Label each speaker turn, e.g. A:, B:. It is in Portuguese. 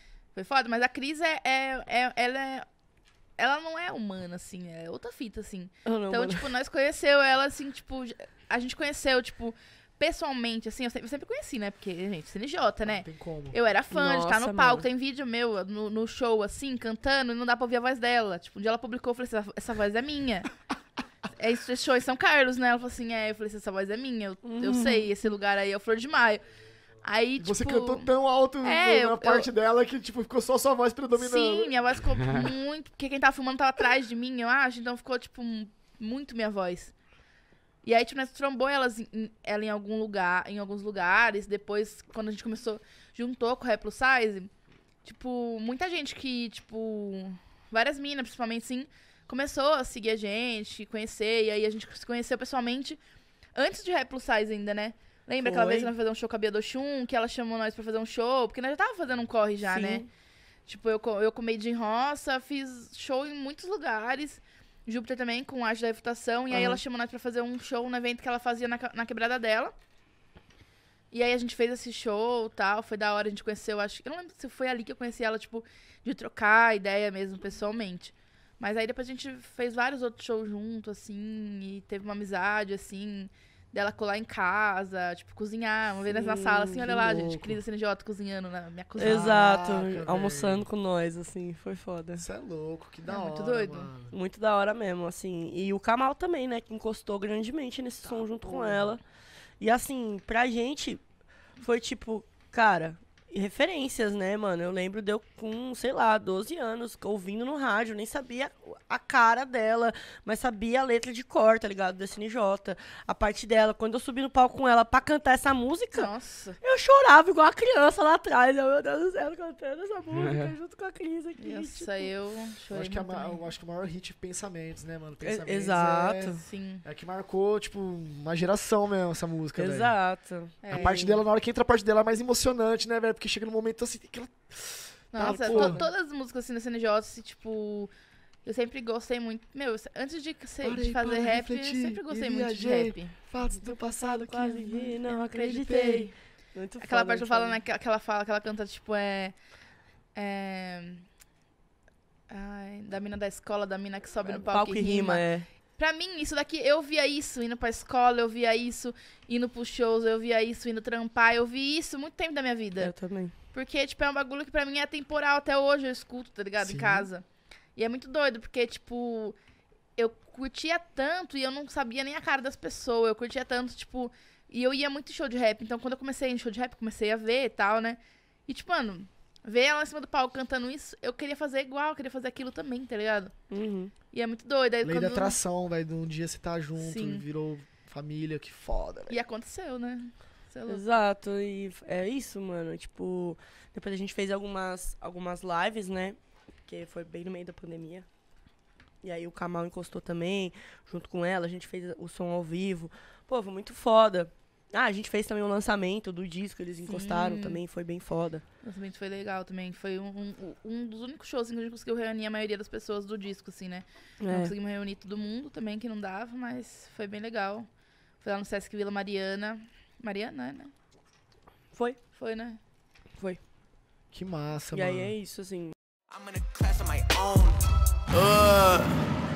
A: Foi foda, mas a Cris é, é, é- ela é. Ela não é humana, assim, é outra fita, assim.
B: Eu não,
A: Então,
B: mano.
A: tipo, nós conheceu ela, assim, tipo, a gente conheceu, tipo, pessoalmente, assim, eu sempre, eu sempre conheci, né? Porque, gente, CNJ, né?
C: Não tem como.
A: Eu era fã de estar
B: Nossa,
A: no palco.
B: mano.
A: Tem vídeo meu no, no show, assim, cantando, e não dá pra ouvir a voz dela. Tipo, um dia ela publicou, eu falei assim, essa, essa voz é minha. é esse show em São Carlos, né? Ela falou assim, é, eu falei assim, essa voz é minha. Eu, eu
B: Uhum.
A: sei, esse lugar aí é o Flor de Maio. Aí, tipo...
C: Você cantou tão alto
A: É,
C: na
A: eu-
C: parte dela que, tipo, ficou só sua voz predominando.
A: Sim, minha voz ficou muito. Porque quem tava filmando tava atrás de mim, eu acho. Então ficou, tipo, muito minha voz. E aí, tipo, nós trombou elas em- ela em algum lugar, em alguns lugares. Depois, quando a gente começou, juntou com o Rap Plus Size, tipo, muita gente que, tipo, várias minas, principalmente, sim, começou a seguir a gente, conhecer. E aí a gente se conheceu pessoalmente antes de Rap Plus Size ainda, né? Lembra aquela
B: Foi.
A: vez que nós fazia um show com a Bia do Chum, que ela chamou nós pra fazer um show? Porque nós já tava fazendo um corre já,
B: Sim.
A: né? Tipo, eu, eu com Made in Roça, fiz show em muitos lugares. Júpiter também, com Arte da Refutação. E aí
B: Aham.
A: ela chamou nós pra fazer um show no evento que ela fazia na, na quebrada dela. E aí a gente fez esse show tal, foi da hora, a gente conheceu, acho que. Eu não lembro se foi ali que eu conheci ela, tipo, de trocar ideia mesmo, pessoalmente. Mas aí depois a gente fez vários outros shows junto, assim, e teve uma amizade, assim, dela colar em casa, tipo, cozinhar. Uma vez na sala, assim, olha lá,
C: louco.
A: gente, Cris CNJ cozinhando na minha cozinha.
B: Exato,
C: Caraca,
B: almoçando com nós, assim, foi foda.
C: Isso é louco, que da
A: É
C: hora.
A: muito doido.
C: Mano.
B: Muito da hora mesmo, assim. E o Kamal também, né, que encostou grandemente nesse som junto com
C: porra.
B: ela. E assim, pra gente, foi tipo, cara, referências, né, mano? Eu lembro de eu com, sei lá, 12 anos, ouvindo no rádio, nem sabia a cara dela, mas sabia a letra de cor, tá ligado? Da SNJ. A parte dela, quando eu subi no palco com ela pra cantar essa música,
A: Nossa.
B: eu chorava igual a criança lá atrás. Eu, meu Deus do céu, cantando essa música junto com a Cris aqui.
A: Nossa,
B: tipo.
A: eu
C: Eu
A: chorei
C: acho, que a eu acho que o maior hit é Pensamentos, né, mano? Pensamentos
B: exato.
C: É,
A: Sim.
C: é que marcou, tipo, uma geração mesmo, essa música, velho.
B: Exato.
A: É.
C: A parte dela, na hora que entra a parte dela, é mais emocionante, né, velho? Porque chega num momento assim, que ela...
A: Nossa,
C: Ah,
A: to-
C: porra.
A: todas as músicas assim da CNJ, assim, tipo. Eu sempre gostei muito. Meu, antes de, ser- de
C: Parei
A: fazer
C: para
A: rap,
C: refletir
A: eu sempre gostei muito de
C: viajei.
A: rap.
C: Fatos do passado que
B: Quase vi, não acreditei. Muito
A: Aquela
B: foda,
A: parte que fala, né, que que ela fala, que ela canta, tipo, é. É. Ai, da mina da escola, da mina que sobe no palco,
B: Palco e rima, é.
A: Pra mim, isso daqui, eu via isso indo pra escola, eu via isso indo pros shows, eu via isso indo trampar, eu vi isso muito tempo da minha vida.
B: Eu também.
A: Porque, tipo, é um bagulho que pra mim é temporal. Até hoje eu escuto, tá ligado?
C: Sim.
A: Em casa. E é muito doido, porque, tipo, eu curtia tanto e eu não sabia nem a cara das pessoas. Eu curtia tanto, tipo. E eu ia muito em show de rap. Então, quando eu comecei em show de rap, comecei a ver e tal, né? E, tipo, mano, ver ela em cima do palco cantando isso, eu queria fazer igual, eu queria fazer aquilo também, tá ligado?
B: Uhum.
A: E é muito doido. Aí,
C: Lei
A: quando...
C: da atração, velho. De um dia você tá junto,
A: Sim.
C: virou família, que foda, velho.
A: E aconteceu, né?
B: Exato, e é isso, mano. Tipo, depois a gente fez algumas, algumas lives, né? Que foi bem no meio da pandemia. E aí o Kamal encostou também, junto com ela, a gente fez o som ao vivo. Pô, foi muito foda. Ah, a gente fez também o lançamento do disco, eles encostaram
A: Sim.
B: também, foi bem foda.
A: O lançamento foi legal também. Foi um, um, um dos únicos shows assim, que a gente conseguiu reunir a maioria das pessoas do disco, assim, né? Não
B: É.
A: conseguimos reunir todo mundo também, que não dava, mas foi bem legal. Foi lá no Sesc Vila Mariana. Mariana, né?
B: Foi,
A: Foi, né?
B: foi.
C: Que massa,
B: e
C: mano.
B: aí é isso, assim.
D: I'm in a class of my own. Uh,